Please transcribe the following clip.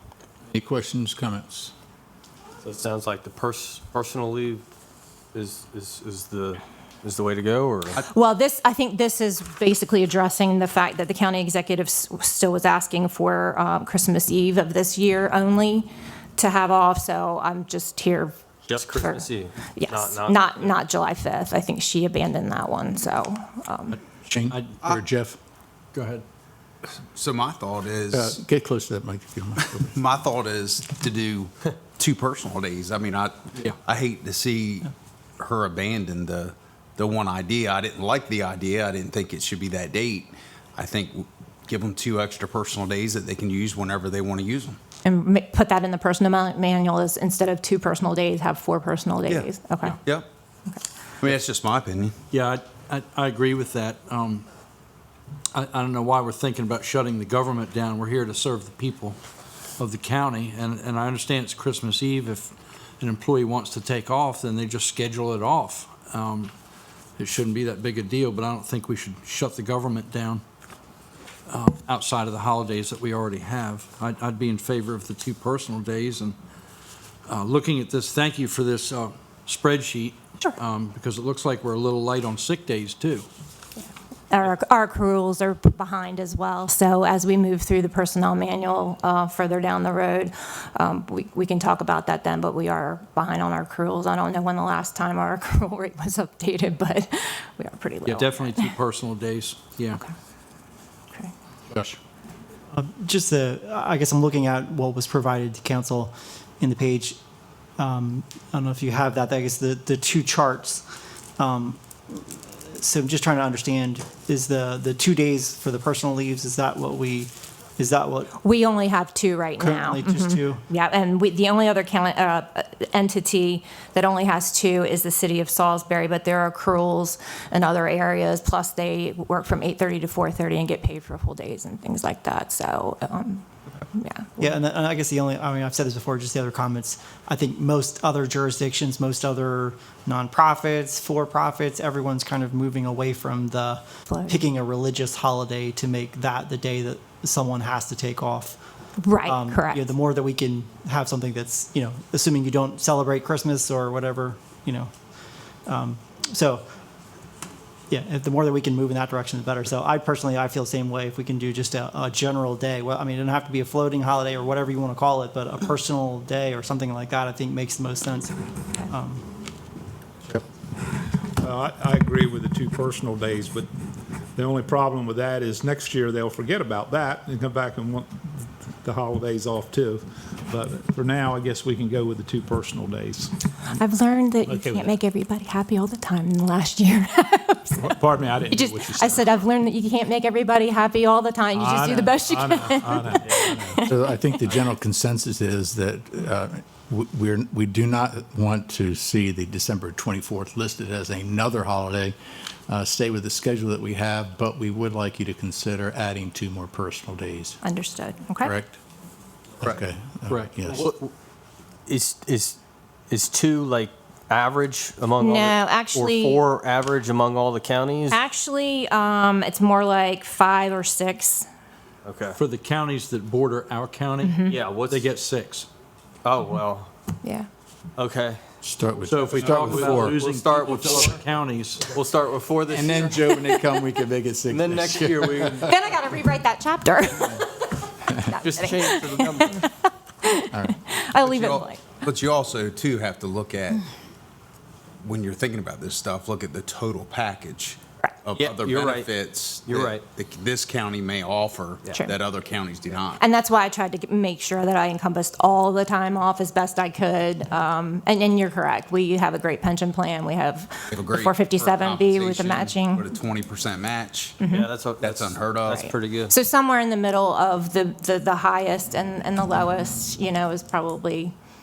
Any questions, comments? So it sounds like the pers- personal leave is, is, is the, is the way to go, or? Well, this, I think this is basically addressing the fact that the county executive s- still was asking for um, Christmas Eve of this year only to have off, so I'm just here. Just for- Christmas Eve, Yes, not- not- not, not July 5th. I think she abandoned that one, so. Shane or Jeff? Go ahead. So my thought is, Uh, Get close to that mic. if you don't mind. my thought is to do two personal days. I mean, I Yeah. I hate to see her abandon the the one idea. I didn't like the idea. I didn't think it should be that date. I think w- give them two extra personal days that they can use whenever they want to use them. And ma- put that in the personal ma- manual is instead of two personal days, have four personal Yeah. days. Okay. Yep. I mean, that's just my opinion. Yeah, I, I, I agree with that. Um, I, I don't know why we're thinking about shutting the government down. We're here to serve the people of the county, and, and I understand it's Christmas Eve. If an employee wants to take off, then they just schedule it off. Um, it shouldn't be that big a deal, but I don't think we should shut the government down uh, outside of the holidays that we already have. I'd, I'd be in favor of the two personal days, and uh, looking at this, thank you for this uh, spreadsheet. Sure. um, Because it looks like we're a little light on sick days, too. Our, our accruals are behind as well. So as we move through the personnel manual uh, further down the road, um, we, we can talk about that then, but we are behind on our accruals. I don't know when the last time our accrual rate was updated, but we are pretty low. Definitely two personal days, yeah. Okay. Josh? just the I guess I'm looking at what was provided to council in the page. Um, I don't know if you have that. I guess the the two charts. Um, so I'm just trying to understand: is the the two days for the personal leaves? Is that what we? Is that what We only have two right now. Mm-hmm. currently just two? Yeah, and we, the only other cal- uh, entity that only has two is the city of Salisbury, but there are accruals in other areas, plus they work from 8:30 to 4:30 and get paid for full days and things like that, so, um, yeah. Yeah, and, and I guess the only, I mean, I've said this before, just the other comments. I think most other jurisdictions, most other nonprofits, for profits, everyone's kind of moving away from the Float. picking a religious holiday to make that the day that someone has to take off. Right, Um, correct. You know, the more that we can have something that's, you know, assuming you don't celebrate Christmas or whatever, you know. Um, so, yeah, if the more that we can move in that direction, the better. So I personally, I feel the same way. If we can do just a, a general day, well, I mean, it doesn't have to be a floating holiday or whatever you want to call it, but a personal day or something like that, I think makes the most sense. Uh, I I agree with the two personal days, but the only problem with that is next year they'll forget about that and come back and want the holidays off too. But for now, I guess we can go with the two personal days. I've learned that you Okay with can't that. make everybody happy all the time in the last year. Pardon me, I You didn't hear just, what you I said. said, I've learned that you can't make everybody happy all the time, you just do the best you I can. know, I know, I know. So I think the general consensus is that uh, w- we're, we do not want to see the December 24th listed as another holiday. Uh, Stay with the schedule that we have, but we would like you to consider adding two more personal days, Understood, okay? correct? Correct. Okay. uh, Correct. Yes. Is, is, is two like average among all? the- No, actually- Or four average among all the counties? Actually, um, it's more like five or six. Okay. For the counties that border our county, Yeah, what's, they get six. oh, well, Yeah. okay. Start with, So if we start talk with about four. losing We'll start people with to other counties, We'll start with four this And year, then, Joe, when they come, we can make it six. and then next year we Then I gotta rewrite that chapter. just change to the number. I'll leave you it al- blank. But you also too have to look at when you're thinking about this stuff. Look at the total package Right. of Yeah, other you're right. benefits. You're that right. the- This county may offer Sure. that other counties do not. And that's why I tried to g- make sure that I encompassed all the time off as best I could. Um, and, and you're correct. We have a great pension plan. We have They the have a great 457B with the compensation, With matching. Mm-hmm. a twenty percent match. Yeah, that's, what- That's unheard of. That's pretty good. So somewhere in the middle of the, the, the highest and, and the lowest, you know, is probably